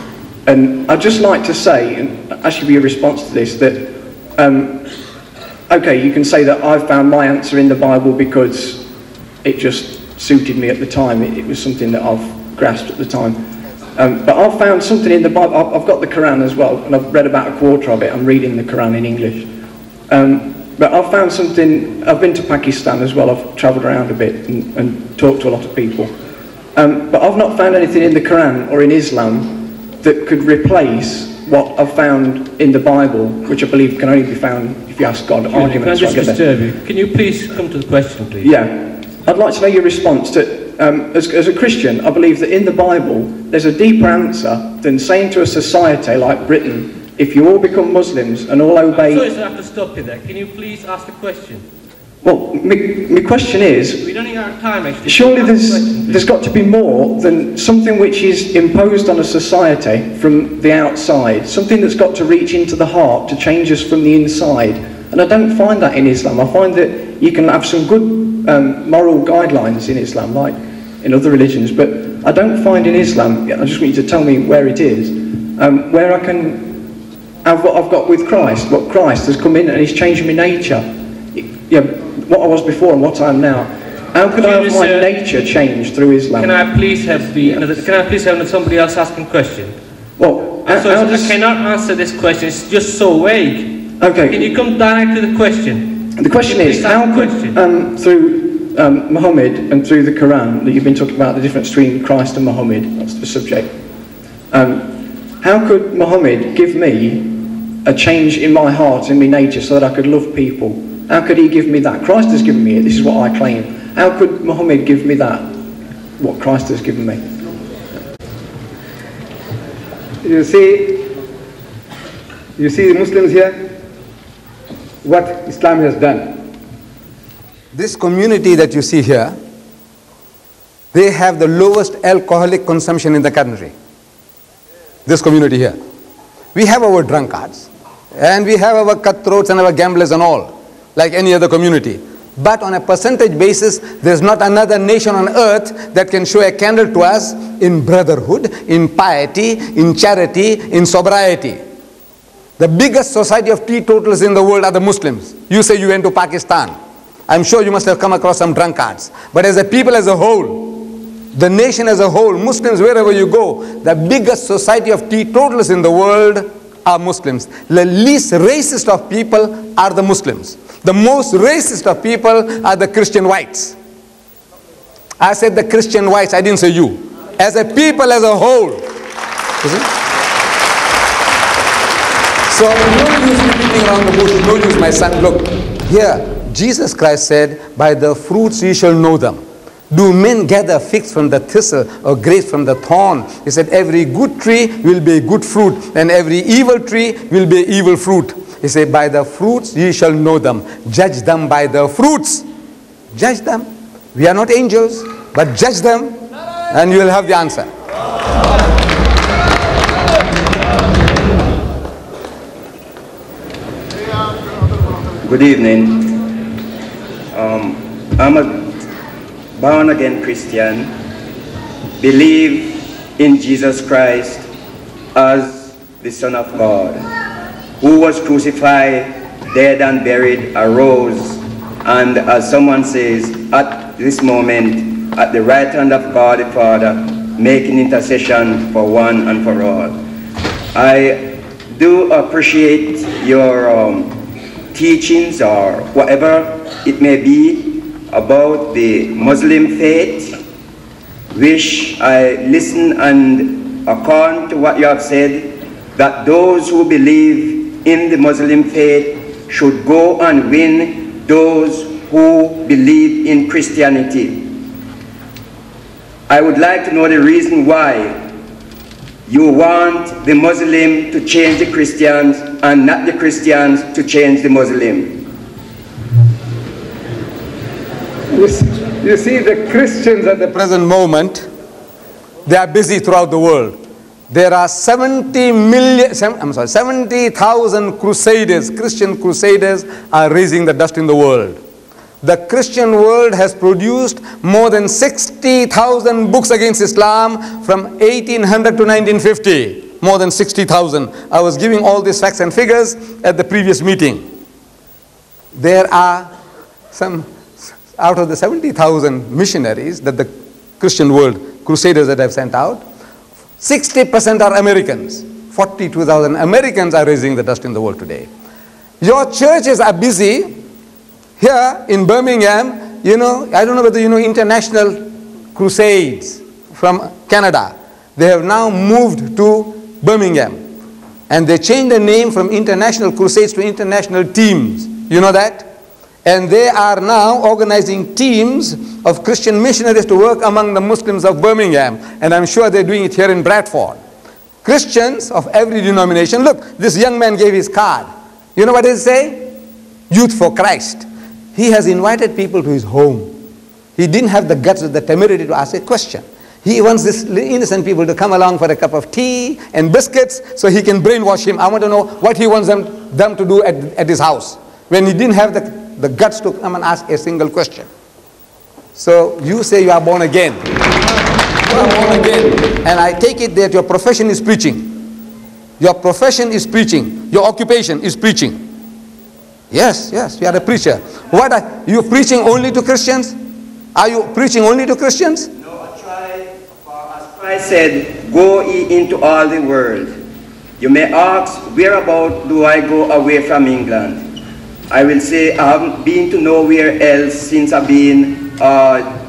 And I'd just like to say, and ask you for your response to this, that um, okay, you can say that I've found my answer in the Bible because it just suited me at the time. It, it was something that I've grasped at the time. Um, but I've found something in the Bible. I've, I've got the Quran as well, and I've read about a quarter of it. I'm reading the Quran in English. Um, but I've found something. I've been to Pakistan as well. I've travelled around a bit and, and talked to a lot of people. Um, but I've not found anything in the Quran or in Islam that could replace what I've found in the Bible, which I believe can only be found if you ask God. Can Arguments. just I there. disturb you? Can you please come to the question, please? Yeah. I'd like to know your response to, um, as, as a Christian, I believe that in the Bible there's a deeper answer than saying to a society like Britain if you all become Muslims and all obey... Sorry, sir, I have to stop you there. Can you please ask a question? Well, my, my question is, We're running out of time, actually. surely there's, question, there's got to be more than something which is imposed on a society from the outside, something that's got to reach into the heart to change us from the inside. And I don't find that in Islam. I find that you can have some good um, moral guidelines in Islam, like in other religions, but I don't find in Islam, I just want you to tell me where it is, um, where I can have what I've got with Christ, what Christ has come in and he's changed my nature. Yeah, what I was before and what I am now. How could I have my Sir, nature changed through Islam? Can I please have the another, can I please have somebody else asking question? Well, I'm how- sorry, how I cannot answer this question. It's just so vague. Okay. Can you come direct to the question? The question is, please ask how the could, um, through um, Muhammad and through the Quran, that you've been talking about the difference between Christ and Muhammad, that's the subject, um, how could Muhammad give me a change in my heart, in my nature, so that I could love people? How could he give me that? Christ has given me it, this is what I claim. How could Muhammad give me that, what Christ has given me? You see, you see the Muslims here, what Islam has done. This community that you see here, they have the lowest alcoholic consumption in the country. This community here. We have our drunkards, and we have our cutthroats and our gamblers and all, like any other community. But on a percentage basis, there's not another nation on earth that can show a candle to us in brotherhood, in piety, in charity, in sobriety. The biggest society of teetotalers in the world are the Muslims. You say you went to Pakistan. I'm sure you must have come across some drunkards. But as a people as a whole, the nation as a whole, Muslims wherever you go, the biggest society of teetotalers in the world are Muslims. The least racist of people are the Muslims. The most racist of people are the Christian whites. I said the Christian whites, I didn't say you. As a people as a whole. So no use beating around the bush, no use, my son. Look, here, Jesus Christ said, by the fruits ye shall know them. Do men gather figs from the thistle or grapes from the thorn? He said, every good tree will be good fruit, and every evil tree will be evil fruit. He said, by the fruits ye shall know them. Judge them by the fruits. Judge them. We are not angels, but judge them, and you will have the answer. Good evening. Um, I'm a born again Christian, believe in Jesus Christ as the Son of God, who was crucified, dead and buried, arose, and as someone says, at this moment, at the right hand of God the Father, making intercession for one and for all. I do appreciate your um, teachings or whatever it may be about the Muslim faith, which I listen and according to what you have said, that those who believe in the Muslim faith should go and win those who believe in Christianity. I would like to know the reason why you want the Muslim to change the Christians and not the Christians to change the Muslim. You see, you see, the Christians at the present moment, they are busy throughout the world. There are 70 million, I'm sorry, 70,000 crusaders, Christian crusaders are raising the dust in the world. The Christian world has produced more than 60,000 books against Islam from 1800 to 1950. More than 60,000. I was giving all these facts and figures at the previous meeting. There are some out of the 70,000 missionaries that the Christian world, crusaders that have sent out, 60% are Americans. 42,000 Americans are raising the dust in the world today. Your churches are busy here in Birmingham. You know, I don't know whether you know International Crusades from Canada. They have now moved to Birmingham. And they changed the name from International Crusades to International Teams. You know that? And they are now organizing teams of Christian missionaries to work among the Muslims of Birmingham. And I'm sure they're doing it here in Bradford. Christians of every denomination. Look, this young man gave his card. You know what it say? Youth for Christ. He has invited people to his home. He didn't have the guts or the temerity to ask a question. He wants these innocent people to come along for a cup of tea and biscuits so he can brainwash him. I want to know what he wants them, them to do at, at his house when he didn't have the, the guts to come and ask a single question. So you say you are born again. You are born again. And I take it that your profession is preaching. Your profession is preaching. Your occupation is preaching. Yes, yes, you are a preacher. What are you preaching only to Christians? Are you preaching only to Christians? No, I try, for as Christ said, go ye into all the world. You may ask, whereabout do I go away from England? I will say, I haven't been to nowhere else since I've been uh,